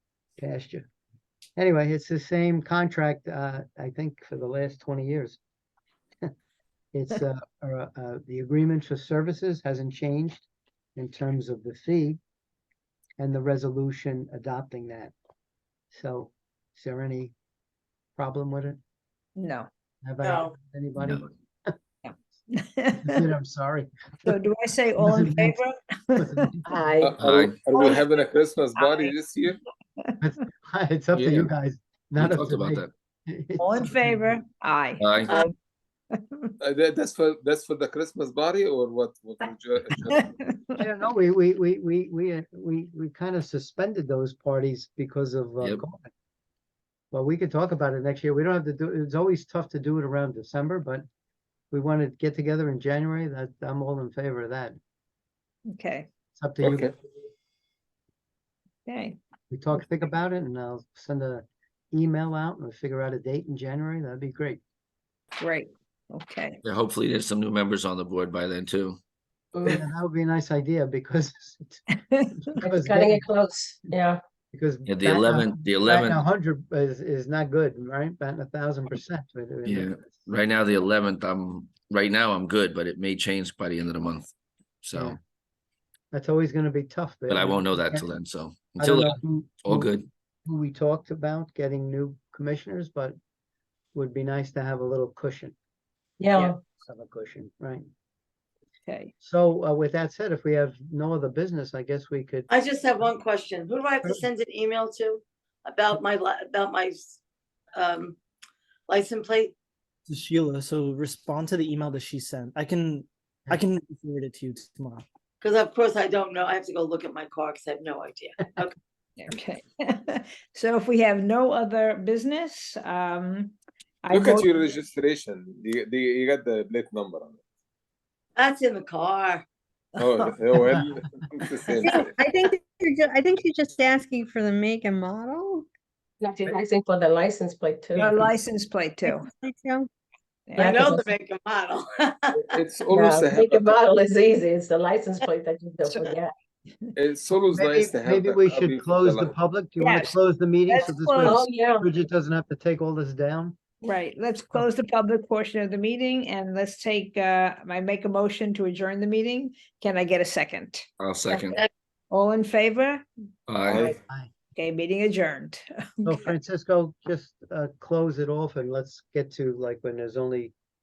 pasture. Anyway, it's the same contract, uh, I think for the last twenty years. It's, uh, uh, uh, the agreement for services hasn't changed in terms of the fee and the resolution adopting that. So is there any problem with it? No. Have I, No. offended anybody? No. That's it, I'm sorry. So do I say all in Wasn't meant favor? Uh, Aye. Aye. Are we- are we having a Christmas party Aye. this year? It's up to Yeah. you guys. We Not up talked to about me. that. It's All in up to you. favor? Aye. Aye. Uh, that- That's for, that's for the Christmas party or what? What uh, we ju- ju- I don't know, we, we, we, we, we, uh, we, we kind of suspended those parties because of, uh, Yep. COVID. Well, we could talk about it next year. We don't have to do, it's always tough to do it around December, but we want to get together in January, that, I'm all in favor of that. Okay, It's up to you. Okay, okay, We talk, think about it and I'll send a email out and we'll figure out a date in January. That'd be great. great, okay. Yeah, Hopefully there's some new members on the board by then too. Mm. Yeah, That would be a nice idea because It's because Gotta getting- get close, yeah. because Yeah, the batting a- eleventh, the batting eleventh, A hundred is, is not good, right? Batting a thousand percent. but, uh, Yeah. right now, the eleventh, I'm, right now I'm good, but it may change by the end of the month. So, Yeah. That's always gonna be tough. but I uh, won't know that yeah. till then, so. I don't Until, know then, who- all who- good. Who we talked about getting new commissioners, but would be nice to have a little cushion, Yeah, of a cushion, right? Okay, So uh, with that said, if we have no other business, I guess we could, I just have one question. Who do I have to Sure. send an email to about my, li- about my um, license plate? to Sheila. So respond to the email that she sent. I can I Yeah. can forward it to you tomorrow. Because of course I don't know. I have to go look at my car because I have no idea. okay. So if we have no other business, um. I look at vote- your registration. You, the- you got the plate number on it. That's in the car. Oh, oh, well, it's the same Yeah, thing. I think you're just, I think she's just asking for the make and model. I think I think for the license plate too. Our license plate too. I feel. Yeah. I Yeah, know 'cause the make and model. It's always, Yeah, a Make a habit. bottle is easy, it's the license plate that you don't So- forget. it's always maybe, nice to have. maybe a we copy should for close the li- public. Do you want to Yes. close the meeting? Let's So this close. Oh, way yeah, Bridget doesn't have to take all this down? Right, let's close the public portion of the meeting and let's take, uh, I make a motion to adjourn the meeting. Can I get a second? I'll second. All in favor? Aye. Okay, meeting adjourned. So Francisco, just uh, close it off and let's get to like when there's only